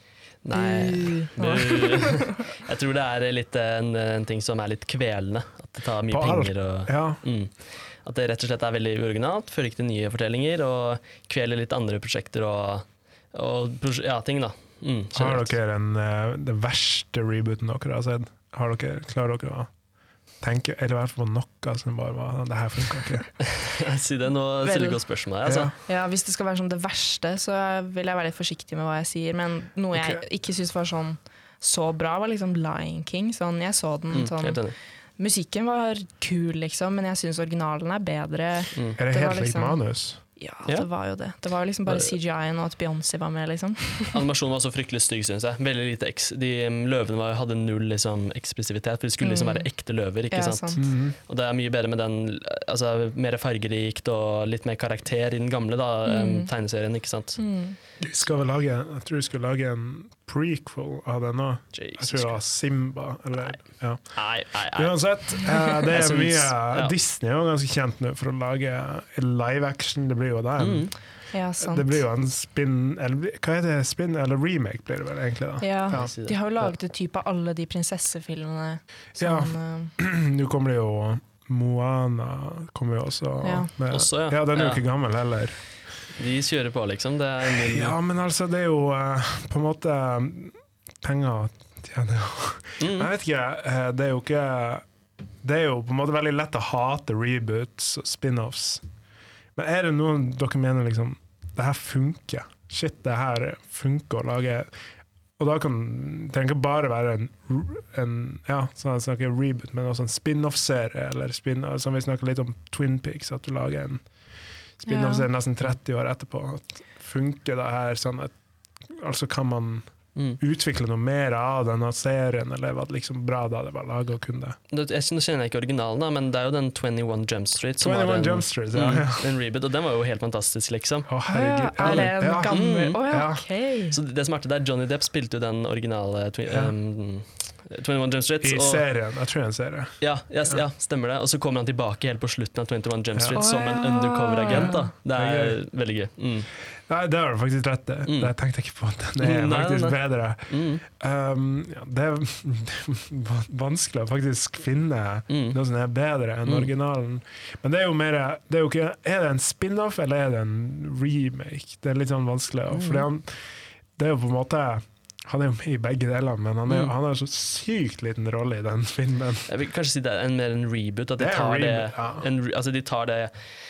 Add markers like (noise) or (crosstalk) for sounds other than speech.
Nei Bu. Jeg tror det er litt en, en ting som er litt kvelende. At det tar mye På alt. penger. og... Ja, Mm. At det rett og slett er veldig uoriginalt, fører ikke til nye fortellinger og kveler litt andre prosjekter og, og pros ja, ting. da. Mm, Har generelt. dere en, eh, den verste rebooten dere har sett? Har dere, klarer dere å tenke Eller i hvert fall på noe som bare var Det her funka ikke. (laughs) Si det nå, stiller du godt spørsmål. her, (laughs) Altså. Ja, Hvis det skal være sånn det verste, så vil jeg være litt forsiktig med hva jeg sier. Men noe jeg Ok. ikke syns var sånn så bra, var liksom Lion King. Sånn, jeg så den Mm, sånn helt enig. Musikken var kul, liksom, men jeg syns originalen er bedre. Mm. Er Det det var helt likt liksom- manus? Ja, Ja. det var jo det. Det var jo liksom bare CGI-en og at Beyoncé var med, liksom. Animasjonen var så fryktelig stygg, syns jeg. Veldig lite eks de um, Løvene var, hadde null liksom, ekspressivitet, for de skulle liksom Mm. være ekte løver. ikke Ja, sant? sant. Mhm. Og det er mye bedre med den altså, mer fargerikt og litt mer karakter i den gamle da, um, Mm. tegneserien. ikke sant? Mm. De skal vel lage Jeg tror de skulle lage en prequel av den òg. Jeg tror Jesus. det var Simba. Eller, ja. Nei, nei, nei. Uansett, eh, (laughs) det Jeg er synes- mye ja. Disney er jo ganske kjent nå for å lage live action. Det blir jo det. Mm. Ja, sant. Det blir jo en spin eller, Hva heter det? Spin eller remake, blir det vel egentlig. da ja. Ja. De har jo laget et type av alle de prinsessefilmene. Ja. Sånn, eh, Mm, Nå kommer det jo Moana kommer jo også Ja. med. Også, ja. den er Ja. jo ikke gammel heller. De kjører på, liksom. Det er null Ja, men altså, det er jo eh, på en måte eh, Penger tjener jo Mm. Jeg vet ikke. eh, det er jo ikke Det er jo på en måte veldig lett å hate reboots og spin-offs. Men er det noen dere mener liksom Det her funker. Shit, det her funker å lage. Og da kan det trenger ikke bare være en, r- en ja, sånn jeg snakker reboot, men også en spin-off-serie, eller spin altså, som vi snakker litt om Twin Pics, at du lager en spin-off-serie nesten 30 år etterpå. At funker det her sånn at Altså kan man Mm. utvikle noe mer av denne serien, eller var det liksom bra da det var laget og kunne det? Det- Jeg kjenner- kjenner ikke originalen, da, men det er jo den 21 Jump Street. som har 21 en- Jump Street, ja. ja. Mm, en reboot, og den var jo helt fantastisk, liksom. Å, Å herregud. ja, er det en Ja. gammel Mm. Å ja, Ja. ok. Så det som er artig der, Johnny Depp spilte jo den originale twi Ja. um, 21 Jump Street. I og- serien. Jeg tror det er en serie. Ja, ja, s- ja, stemmer det. Og så kommer han tilbake helt på slutten av 21 Jump Ja. Street Å, som en ja. undercover-agent. da. Det er Det veldig gøy. Mm. Nei, det har du faktisk rett i. Mm. Det tenkte jeg ikke på. Den er Mm, (laughs) nei, faktisk nei, nei. bedre. Mm. Um, ja, det er (laughs) van- vanskelig å faktisk finne Mm. noe som er bedre enn Mm. originalen. Men det er jo mer det er, jo ikke, er det en spin-off eller er det en remake? Det er litt sånn vanskelig. å- Mm. Fordi han, det er jo på en måte Han er jo med i begge deler, men han, er, jo- Mm. han har så sykt liten rolle i den (laughs) filmen. Jeg vil kanskje si det er en, mer en reboot. At de Det er en tar det, reboot, ja. en, re- altså de tar det